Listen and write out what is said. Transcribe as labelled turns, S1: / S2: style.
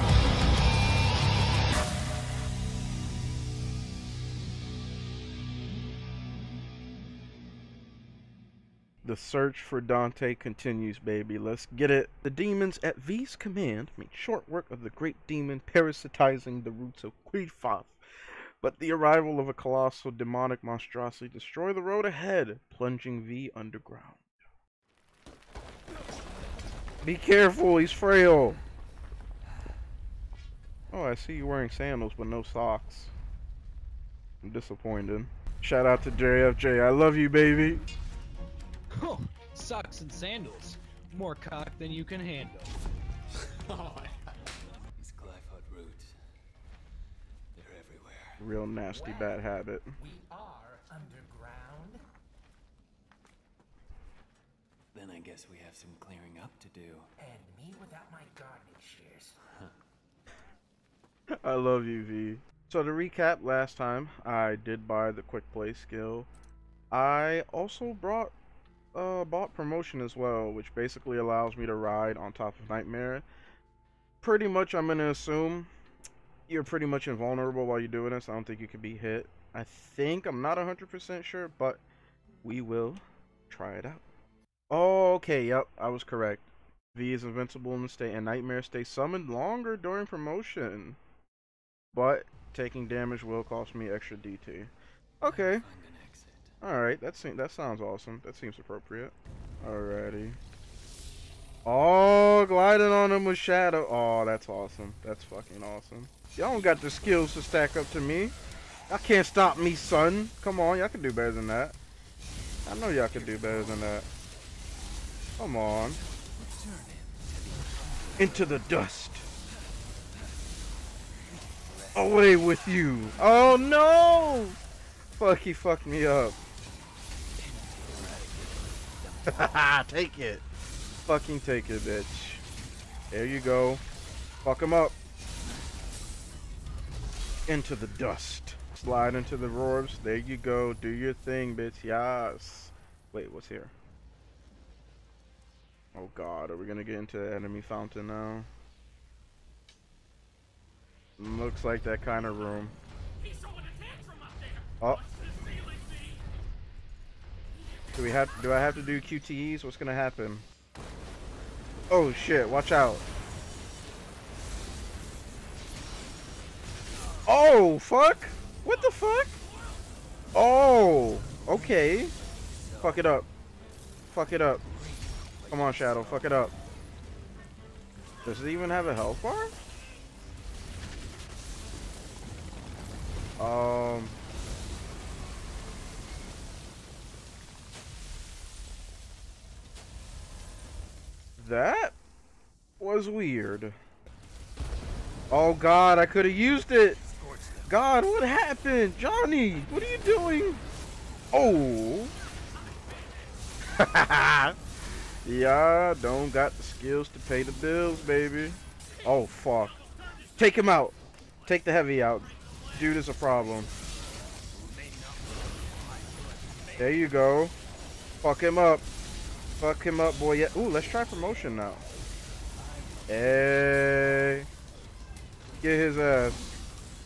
S1: The search for Dante continues, baby. Let's get it. The demons at V's command make short work of the great demon parasitizing the roots of Qliphoth. But the arrival of a colossal demonic monstrosity destroy the road ahead, plunging V underground. Be careful, he's frail. Oh, I see you wearing sandals but no socks. I'm disappointed. Shout out to JFJ. I love you, baby.
S2: Oh, socks and sandals. More cock than you can handle.
S3: Oh, These Qliphoth roots. They're everywhere.
S1: Real nasty bad habit.
S4: We are underground.
S3: Then I guess we have some clearing up to do.
S4: And me without my gardening shears.
S1: I love you, V. So to recap, last time I did buy the quick play skill. I also brought uh, bought promotion as well, which basically allows me to ride on top of Nightmare. Pretty much, I'm gonna assume you're pretty much invulnerable while you're doing this. I don't think you can be hit. I think I'm not 100% sure, but we will try it out. Okay, yep, I was correct. V is invincible in the state, and Nightmare stays summoned longer during promotion. But taking damage will cost me extra DT. Okay. Alright, that seems that sounds awesome. That seems appropriate. Alrighty. Oh, gliding on him with shadow. Oh, that's awesome. That's fucking awesome. Y'all don't got the skills to stack up to me. Y'all can't stop me, son. Come on, y'all can do better than that. I know y'all can do better than that. Come on. Into the dust. Away with you. Oh no! Fuck, he fucked me up. take it. Fucking take it, bitch. There you go. Fuck him up. Into the dust. Slide into the roars. There you go. Do your thing, bitch. Yes. Wait, what's here? Oh god, are we gonna get into the enemy fountain now? Looks like that kind of room.
S4: He's throwing a tantrum up there.
S1: Oh, do we have? Do I have to do QTEs? What's gonna happen? Oh shit! Watch out! Oh fuck! What the fuck? Oh, okay. Fuck it up. Fuck it up. Come on, Shadow. Fuck it up. Does it even have a health bar? Um. That was weird. Oh god, I could have used it. God, what happened? Johnny, what are you doing? Oh. yeah, don't got the skills to pay the bills, baby. Oh, fuck. Take him out. Take the heavy out. Dude is a problem. There you go. Fuck him up. Fuck him up, boy. Yeah. Ooh, let's try promotion now. Hey. Get his ass.